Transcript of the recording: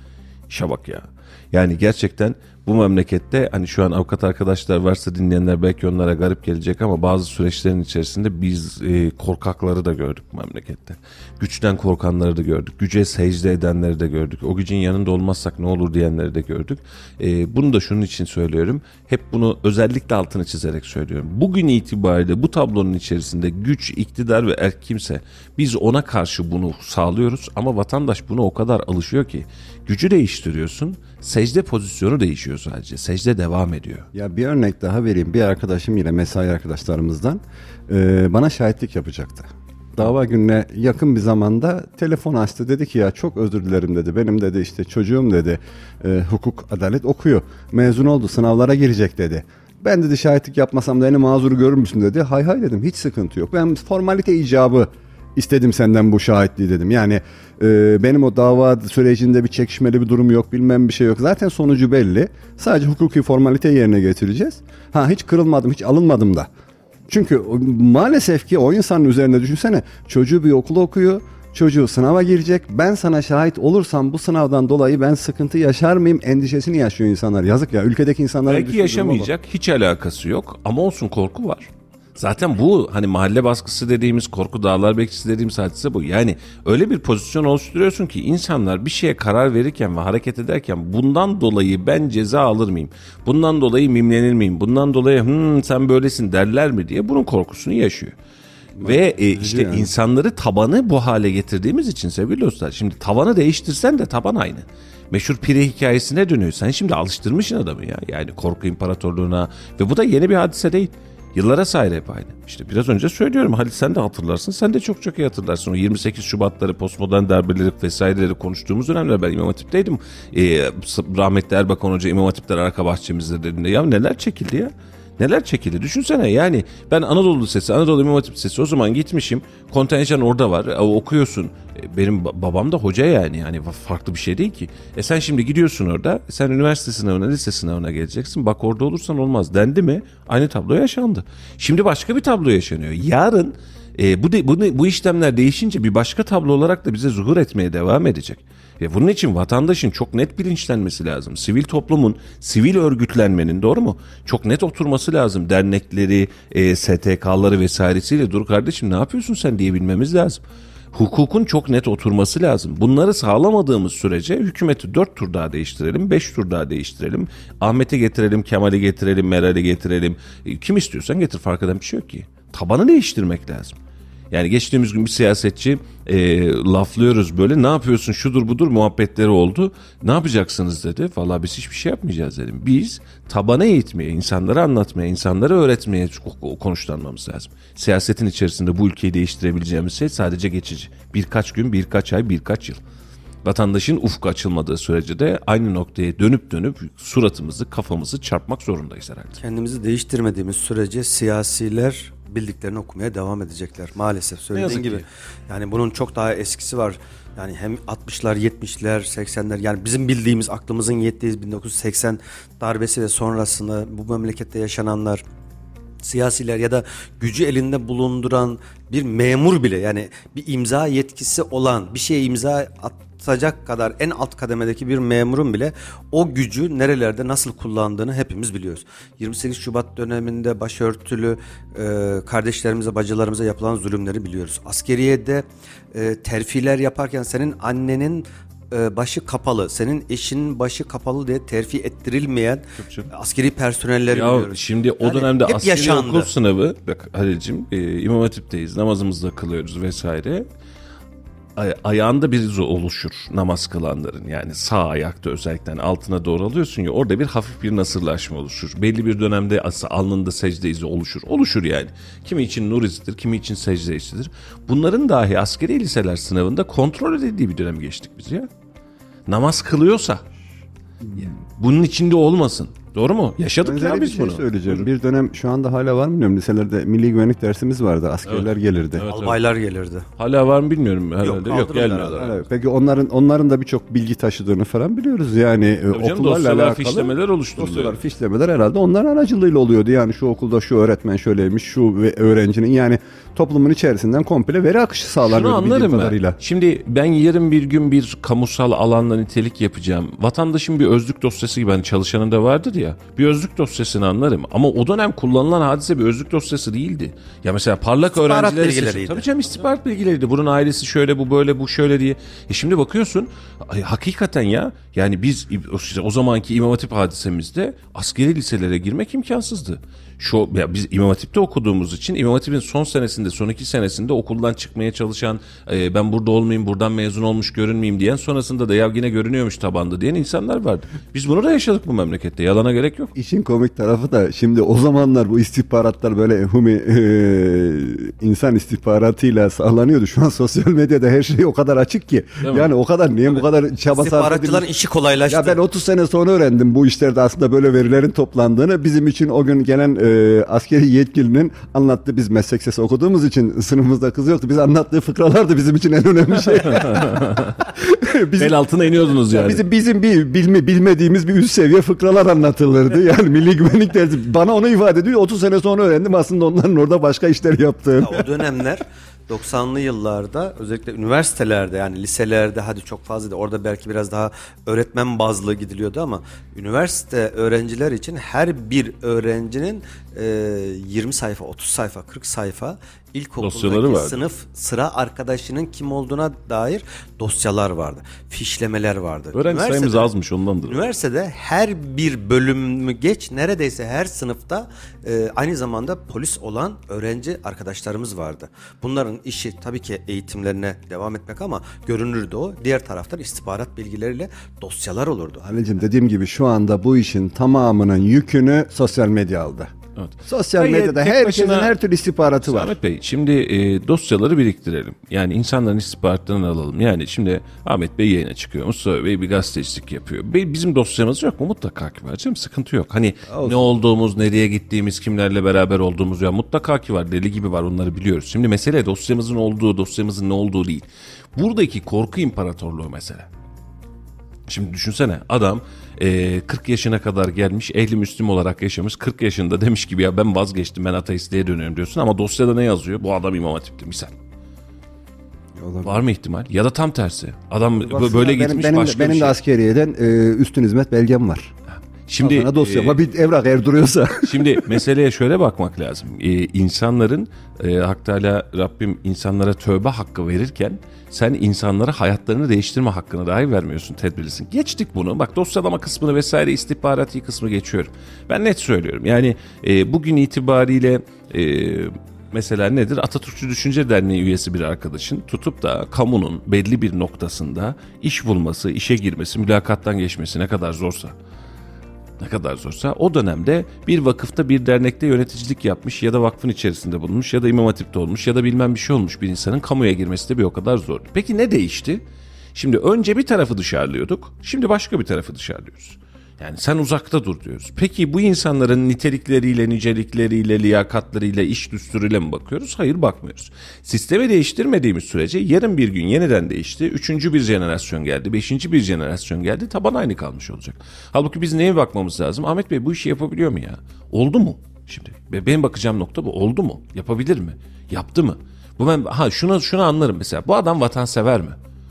İşe bak ya. Yani gerçekten bu memlekette hani şu an avukat arkadaşlar varsa dinleyenler belki onlara garip gelecek ama bazı süreçlerin içerisinde biz e, korkakları da gördük memlekette. Güçten korkanları da gördük. Güce secde edenleri de gördük. O gücün yanında olmazsak ne olur diyenleri de gördük. E, bunu da şunun için söylüyorum. Hep bunu özellikle altını çizerek söylüyorum. Bugün itibariyle bu tablonun içerisinde güç, iktidar ve erk kimse biz ona karşı bunu sağlıyoruz ama vatandaş buna o kadar alışıyor ki gücü değiştiriyorsun secde pozisyonu değişiyor sadece. Secde devam ediyor. Ya bir örnek daha vereyim. Bir arkadaşım yine mesai arkadaşlarımızdan e, bana şahitlik yapacaktı. dava gününe yakın bir zamanda telefon açtı. Dedi ki ya çok özür dilerim dedi. Benim dedi işte çocuğum dedi e, hukuk adalet okuyor. Mezun oldu sınavlara girecek dedi. Ben dedi şahitlik yapmasam da en mazur görür müsün dedi. Hay hay dedim hiç sıkıntı yok. Ben formalite icabı istedim senden bu şahitliği dedim. Yani e, benim o dava sürecinde bir çekişmeli bir durum yok bilmem bir şey yok. Zaten sonucu belli. Sadece hukuki formalite yerine getireceğiz. Ha hiç kırılmadım hiç alınmadım da. Çünkü maalesef ki o insanın üzerinde düşünsene çocuğu bir okula okuyor. Çocuğu sınava girecek. Ben sana şahit olursam bu sınavdan dolayı ben sıkıntı yaşar mıyım endişesini yaşıyor insanlar. Yazık ya ülkedeki insanlara Belki yaşamayacak hiç alakası yok ama olsun korku var. Zaten bu hani mahalle baskısı dediğimiz korku dağlar bekçisi dediğimiz hadise bu. Yani öyle bir pozisyon oluşturuyorsun ki insanlar bir şeye karar verirken ve hareket ederken bundan dolayı ben ceza alır mıyım? Bundan dolayı mimlenir miyim? Bundan dolayı "Hmm, sen böylesin derler mi diye bunun korkusunu yaşıyor. Ve e, işte yani. insanları tabanı bu hale getirdiğimiz için sevgili dostlar. Şimdi tavanı değiştirsen de taban aynı. Meşhur pire hikayesine dönüyor. Sen şimdi alıştırmışsın adamı ya. Yani korku imparatorluğuna. Ve bu da yeni bir hadise değil. Yıllara sahip hep aynı. İşte biraz önce söylüyorum Halit sen de hatırlarsın. Sen de çok çok iyi hatırlarsın. O 28 Şubatları, postmodern darbeleri vesaireleri konuştuğumuz dönemler ben İmam Hatip'teydim. Ee, rahmetli Erbakan Hoca İmam Hatipler arka bahçemizde dediğinde ya neler çekildi ya. Neler çekildi düşünsene yani ben Anadolu Lisesi, Anadolu İmam Hatip Lisesi o zaman gitmişim kontenjan orada var e, okuyorsun E, benim ba- babam da hoca yani yani farklı bir şey değil ki. E sen şimdi gidiyorsun orada sen üniversite sınavına lise sınavına geleceksin bak orada olursan olmaz dendi mi aynı tablo yaşandı. Şimdi başka bir tablo yaşanıyor yarın e, bu, de, bu, bu işlemler değişince bir başka tablo olarak da bize zuhur etmeye devam edecek. Ve bunun için vatandaşın çok net bilinçlenmesi lazım. Sivil toplumun, sivil örgütlenmenin doğru mu? Çok net oturması lazım. Dernekleri, e, STK'ları vesairesiyle dur kardeşim ne yapıyorsun sen diyebilmemiz lazım. Hukukun çok net oturması lazım. Bunları sağlamadığımız sürece hükümeti dört tur daha değiştirelim, beş tur daha değiştirelim. Ahmet'i getirelim, Kemal'i getirelim, Meral'i getirelim. E, Kim istiyorsan getir fark eden bir şey yok ki. Tabanı değiştirmek lazım. Yani geçtiğimiz gün bir siyasetçi e, laflıyoruz böyle ne yapıyorsun şudur budur muhabbetleri oldu. Ne yapacaksınız dedi. Valla biz hiçbir şey yapmayacağız dedim. Biz tabana eğitmeye, insanlara anlatmaya, insanlara öğretmeye konuşlanmamız lazım. Siyasetin içerisinde bu ülkeyi değiştirebileceğimiz şey sadece geçici. Birkaç gün, birkaç ay, birkaç yıl. Vatandaşın ufku açılmadığı sürece de aynı noktaya dönüp dönüp suratımızı, kafamızı çarpmak zorundayız herhalde. Kendimizi değiştirmediğimiz sürece siyasiler bildiklerini okumaya devam edecekler. Maalesef söylediğin gibi. ki. Yani bunun çok daha eskisi var. Yani hem 60'lar, 70'ler, 80'ler yani bizim bildiğimiz aklımızın yettiği 1980 darbesi ve sonrasında bu memlekette yaşananlar siyasiler ya da gücü elinde bulunduran bir memur bile yani bir imza yetkisi olan bir şeye imza atacak kadar en alt kademedeki bir memurun bile o gücü nerelerde nasıl kullandığını hepimiz biliyoruz. 28 Şubat döneminde başörtülü e, kardeşlerimize bacılarımıza yapılan zulümleri biliyoruz. Askeriyede e, terfiler yaparken senin annenin e, başı kapalı, senin eşinin başı kapalı diye terfi ettirilmeyen askeri personelleri Ya biliyoruz. şimdi o Yani dönemde askeri yaşandı. okul sınavı bak Halil'cim e, İmam Hatip'teyiz namazımızı da kılıyoruz vesaire. Ay- ayağında bir iz oluşur namaz kılanların yani sağ ayakta özellikle altına doğru alıyorsun ya orada bir hafif bir nasırlaşma oluşur. Belli bir dönemde as- alnında secde izi oluşur. Oluşur yani. Kimi için nur izidir, kimi için secde izidir. Bunların dahi askeri liseler sınavında kontrol edildiği bir dönem geçtik biz ya. Namaz kılıyorsa bunun içinde olmasın. Doğru mu? Yaşadık Benzeri ya bir biz şey bunu. söyleyeceğim. Bir dönem şu anda hala var mı bilmiyorum. Liselerde milli güvenlik dersimiz vardı. Askerler gelirdi. Albaylar gelirdi. Hala var mı bilmiyorum herhalde. Yok, kaldırıldı gelmiyorlar. Evet, peki onların onların da birçok bilgi taşıdığını falan biliyoruz. Yani e, Tabii canım, okullarla dosyalar, alakalı fişlemeler oluşturuluyor. Dosyalar, fişlemeler herhalde onların aracılığıyla oluyordu. Yani şu okulda şu öğretmen şöyleymiş, şu öğrencinin yani toplumun içerisinden komple veri akışı Şunu sağlanıyor bildiğim anlarım ben. kadarıyla. Şimdi ben yarın bir gün bir kamusal alanda nitelik yapacağım. Vatandaşın bir özlük dosyası gibi hani çalışanın da vardır ya. Bir özlük dosyasını anlarım. Ama o dönem kullanılan hadise bir özlük dosyası değildi. Ya mesela parlak İstihbarat öğrencileri bilgileriydi. Tabii canım istihbarat bilgileriydi. Bunun ailesi şöyle bu böyle bu şöyle diye. E şimdi bakıyorsun ay, hakikaten ya yani biz o, o zamanki İmam Hatip hadisemizde askeri liselere girmek imkansızdı. Şu ya biz İmam Hatip'te okuduğumuz için İmam Hatip'in son senesinde, son iki senesinde okuldan çıkmaya çalışan, e, ben burada olmayayım, buradan mezun olmuş görünmeyeyim diyen, sonrasında da ya yine görünüyormuş tabanda diyen insanlar vardı. Biz bunu da yaşadık bu memlekette. Yalana gerek yok. İşin komik tarafı da şimdi o zamanlar bu istihbaratlar böyle humi e, insan istihbaratıyla sağlanıyordu. Şu an sosyal medyada her şey o kadar açık ki. Değil mi? yani o kadar niye bu kadar çaba sarf İstihbaratçıların edilmiş? işi kolaylaştı. Ya ben 30 sene sonra öğrendim bu işlerde aslında böyle verilerin toplandığını. Bizim için o gün gelen e, askeri yetkilinin anlattığı biz meslek sesi okuduğumuz için sınıfımızda kız yoktu. Biz anlattığı fıkralardı bizim için en önemli şey. bizim, El altına iniyordunuz yani. Bizim bizim bir bilme, bilmediğimiz bir üst seviye fıkralar anlatılırdı. Yani milli güvenlik dersi bana onu ifade ediyor. 30 sene sonra öğrendim aslında onların orada başka işler yaptığını. Ya o dönemler 90'lı yıllarda özellikle üniversitelerde yani liselerde hadi çok fazla değil, orada belki biraz daha öğretmen bazlı gidiliyordu ama üniversite öğrenciler için her bir öğrencinin e, 20 sayfa 30 sayfa 40 sayfa ilkokuldaki vardı. sınıf sıra arkadaşının kim olduğuna dair dosyalar vardı. Fişlemeler vardı. Öğrenci sayımız Üniversitede- azmış ondandır. Üniversitede her bir bölümü geç neredeyse her sınıfta e, aynı zamanda polis olan öğrenci arkadaşlarımız vardı. Bunların işi tabii ki eğitimlerine devam etmek ama görünürdü o. Diğer taraftan istihbarat bilgileriyle dosyalar olurdu. Halicim dediğim gibi şu anda bu işin tamamının yükünü sosyal medya aldı. Evet. Sosyal Hayır, medyada tek herkesin başına- her türlü istihbaratı var. Ahmet Bey şimdi e, dosyaları biriktirelim. Yani insanların istihbaratlarını alalım. Yani şimdi Ahmet Bey yayına çıkıyor. Mustafa Bey bir gazetecilik yapıyor. Be- Bizim dosyamız yok mu? Mutlaka ki var canım. Sıkıntı yok. Hani ne olduğumuz, nereye gittiğimiz, kimlerle beraber olduğumuz ya mutlaka ki var. Deli gibi var onları biliyoruz. Şimdi mesele dosyamızın olduğu, dosyamızın ne olduğu değil. Buradaki korku imparatorluğu mesele. Şimdi düşünsene adam e, 40 yaşına kadar gelmiş ehli müslim olarak yaşamış 40 yaşında demiş gibi ya ben vazgeçtim ben ateistliğe dönüyorum diyorsun ama dosyada ne yazıyor? Bu adam imam hatipti misal. Var mı ihtimal? Ya da tam tersi. Adam Baksana, böyle benim, gitmiş benim, başka benim bir de şey. askeriyeden e, üstün hizmet belgem var. Şimdi Şimdi dosyama e, bir evrak eğer duruyorsa. Şimdi meseleye şöyle bakmak lazım. Ee, insanların e, Hak Teala Rabbim insanlara tövbe hakkı verirken sen insanlara hayatlarını değiştirme hakkını dahi vermiyorsun tedbirlisin. Geçtik bunu. Bak dosyalama kısmını vesaire istihbarati kısmı geçiyorum. Ben net söylüyorum. Yani e, bugün itibariyle e, mesela nedir? Atatürkçü Düşünce Derneği üyesi bir arkadaşın tutup da kamunun belli bir noktasında iş bulması, işe girmesi, mülakattan geçmesi ne kadar zorsa ne kadar zorsa o dönemde bir vakıfta bir dernekte yöneticilik yapmış ya da vakfın içerisinde bulunmuş ya da imam hatipte olmuş ya da bilmem bir şey olmuş bir insanın kamuya girmesi de bir o kadar zor. Peki ne değişti? Şimdi önce bir tarafı dışarılıyorduk. Şimdi başka bir tarafı dışarılıyoruz. Yani sen uzakta dur diyoruz. Peki bu insanların nitelikleriyle, nicelikleriyle, liyakatlarıyla, iş düsturuyla mı bakıyoruz? Hayır bakmıyoruz. Sistemi değiştirmediğimiz sürece yarın bir gün yeniden değişti. Üçüncü bir jenerasyon geldi. Beşinci bir jenerasyon geldi. Taban aynı kalmış olacak. Halbuki biz neye bakmamız lazım? Ahmet Bey bu işi yapabiliyor mu ya? Oldu mu? Şimdi benim bakacağım nokta bu. Oldu mu? Yapabilir mi? Yaptı mı? Bu ben ha şunu şunu anlarım mesela. Bu adam vatansever mi?